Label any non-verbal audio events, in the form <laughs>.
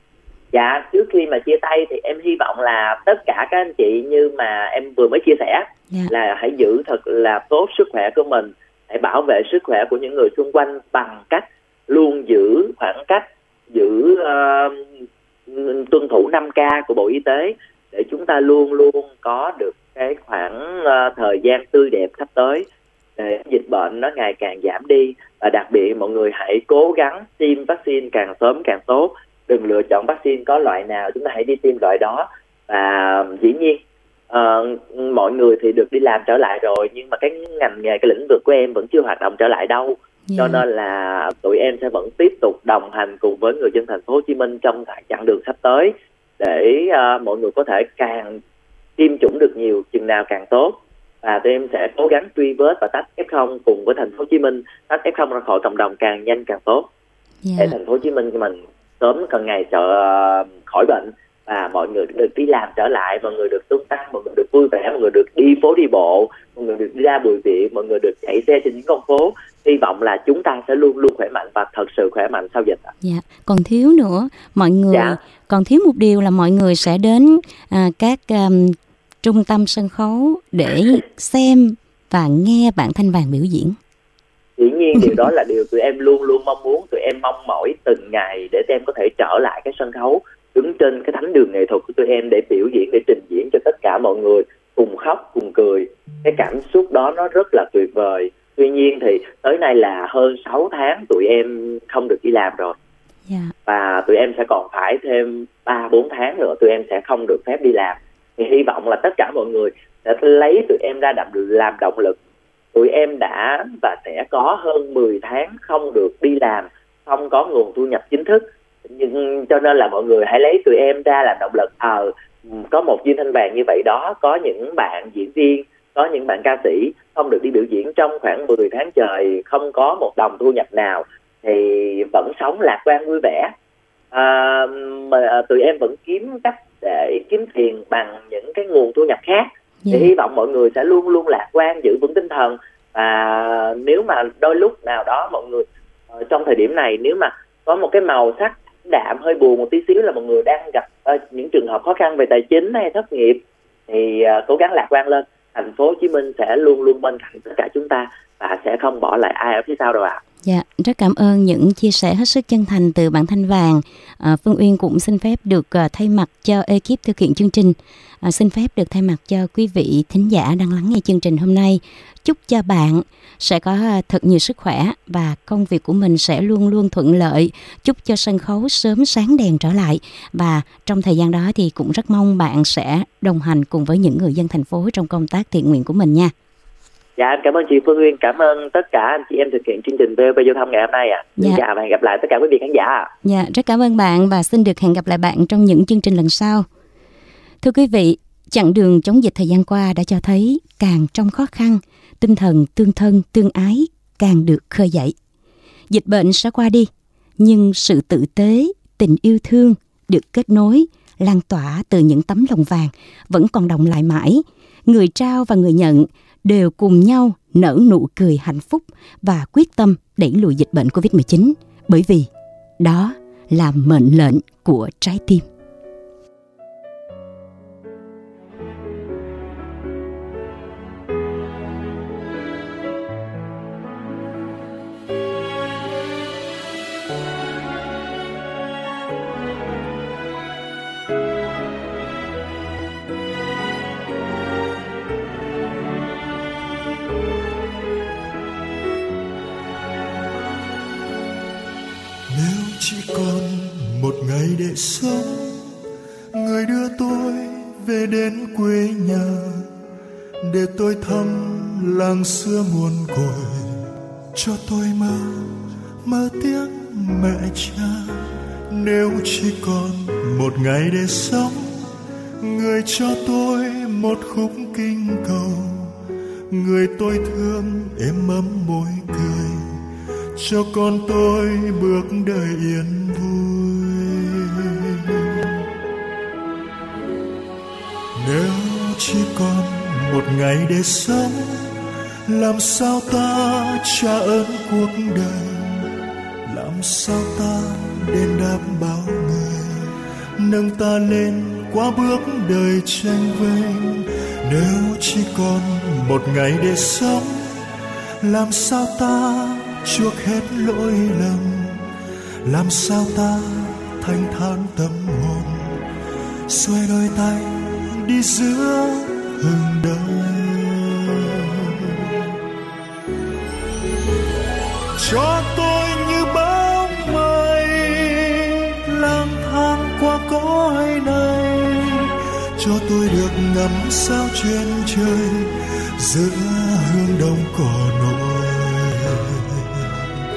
dạ trước khi mà chia tay thì em hy vọng là tất cả các anh chị như mà em vừa mới chia sẻ. Dạ. là hãy giữ thật là tốt sức khỏe của mình hãy bảo vệ sức khỏe của những người xung quanh bằng cách luôn giữ khoảng cách giữ uh, tuân thủ 5K của Bộ Y tế để chúng ta luôn luôn có được cái khoảng uh, thời gian tươi đẹp sắp tới để dịch bệnh nó ngày càng giảm đi và đặc biệt mọi người hãy cố gắng tiêm vaccine càng sớm càng tốt đừng lựa chọn vaccine có loại nào chúng ta hãy đi tiêm loại đó và dĩ nhiên uh, mọi người thì được đi làm trở lại rồi nhưng mà cái ngành nghề cái lĩnh vực của em vẫn chưa hoạt động trở lại đâu yeah. cho dạ. nên là tụi em sẽ vẫn tiếp tục đồng hành cùng với người dân thành phố Hồ Chí Minh trong chặng đường sắp tới để uh, mọi người có thể càng tiêm chủng được nhiều chừng nào càng tốt và tụi em sẽ cố gắng truy vết và tách F0 cùng với thành phố Hồ Chí Minh tách F0 ra khỏi cộng đồng càng nhanh càng tốt yeah. Dạ. để thành phố Hồ Chí Minh của mình sớm cần ngày trở ờ, khỏi bệnh và mọi người được đi làm trở lại mọi người được tương tác mọi người được vui vẻ mọi người được đi phố đi bộ mọi người được đi ra bùi viện mọi người được chạy xe trên những con phố. Hy vọng là chúng ta sẽ luôn luôn khỏe mạnh và thật sự khỏe mạnh sau dịch dạ còn thiếu nữa mọi người dạ. còn thiếu một điều là mọi người sẽ đến à, các um, trung tâm sân khấu để <laughs> xem và nghe bạn thanh vàng biểu diễn. Dĩ nhiên điều đó <laughs> là điều tụi em luôn luôn mong muốn. Tụi em mong mỏi từng ngày để tụi em có thể trở lại cái sân khấu đứng trên cái thánh đường nghệ thuật của tụi em để biểu diễn để trình diễn cho tất cả mọi người cùng khóc cùng cười. Cái cảm xúc đó nó rất là tuyệt vời. Tuy nhiên thì tới nay là hơn 6 tháng tụi em không được đi làm rồi. Yeah. Dạ. và tụi em sẽ còn phải thêm ba bốn tháng nữa tụi em sẽ không được phép đi làm. Thì hy vọng là tất cả mọi người sẽ lấy tụi em ra làm động lực. Tụi em đã và sẽ có hơn 10 tháng không được đi làm không có nguồn thu nhập chính thức nhưng cho nên là mọi người hãy lấy tụi em ra làm động lực. Ờ à, có một viên thanh vàng như vậy đó có những bạn diễn viên có những bạn ca sĩ không được đi biểu diễn trong khoảng 10 tháng trời không có một đồng thu nhập nào thì vẫn sống lạc quan vui vẻ. À, mà tụi em vẫn kiếm cách để kiếm tiền bằng những cái nguồn thu nhập khác. Thì yeah. Hy vọng mọi người sẽ luôn luôn lạc quan giữ vững tinh thần. Và nếu mà đôi lúc nào đó mọi người uh, trong thời điểm này nếu mà có một cái màu sắc đạm hơi buồn một tí xíu là mọi người đang gặp uh, những trường hợp khó khăn về tài chính hay thất nghiệp thì uh, cố gắng lạc quan lên. Thành phố Hồ Chí Minh sẽ luôn luôn bên cạnh tất cả chúng ta và sẽ không bỏ lại ai ở phía sau đâu ạ. À. Dạ, rất cảm ơn những chia sẻ hết sức chân thành từ bạn Thanh Vàng. À, Phương Uyên cũng xin phép được à, thay mặt cho ekip thực hiện chương trình, à, xin phép được thay mặt cho quý vị thính giả đang lắng nghe chương trình hôm nay. Chúc cho bạn sẽ có à, thật nhiều sức khỏe và công việc của mình sẽ luôn luôn thuận lợi. Chúc cho sân khấu sớm sáng đèn trở lại và trong thời gian đó thì cũng rất mong bạn sẽ đồng hành cùng với những người dân thành phố trong công tác thiện nguyện của mình nha. Dạ em cảm ơn chị Phương Nguyên, cảm ơn tất cả anh chị em thực hiện chương trình VOV Giao thông ngày hôm nay ạ. À. Dạ. chào và hẹn gặp lại tất cả quý vị khán giả. À. Dạ, rất cảm ơn bạn và xin được hẹn gặp lại bạn trong những chương trình lần sau. Thưa quý vị, chặng đường chống dịch thời gian qua đã cho thấy càng trong khó khăn, tinh thần tương thân, tương ái càng được khơi dậy. Dịch bệnh sẽ qua đi, nhưng sự tử tế, tình yêu thương được kết nối, lan tỏa từ những tấm lòng vàng vẫn còn động lại mãi. Người trao và người nhận đều cùng nhau nở nụ cười hạnh phúc và quyết tâm đẩy lùi dịch bệnh Covid-19 bởi vì đó là mệnh lệnh của trái tim. Sống. Người đưa tôi về đến quê nhà, để tôi thăm làng xưa muôn cội cho tôi mơ mơ tiếng mẹ cha. Nếu chỉ còn một ngày để sống, người cho tôi một khúc kinh cầu. Người tôi thương êm ấm môi cười. Cho con tôi bước đời yên chỉ còn một ngày để sống. Làm sao ta trả ơn cuộc đời? Làm sao ta đền đáp bao người? Nâng ta lên qua bước đời tranh vênh. Nếu chỉ còn một ngày để sống, làm sao ta chuộc hết lỗi lầm? Làm sao ta thanh thản tâm hồn? Xuôi đôi tay đi giữa hừng đời cho tôi như bóng mây lang thang qua cõi này. Cho tôi được ngắm sao trên trời giữa hương đông cỏ nổi.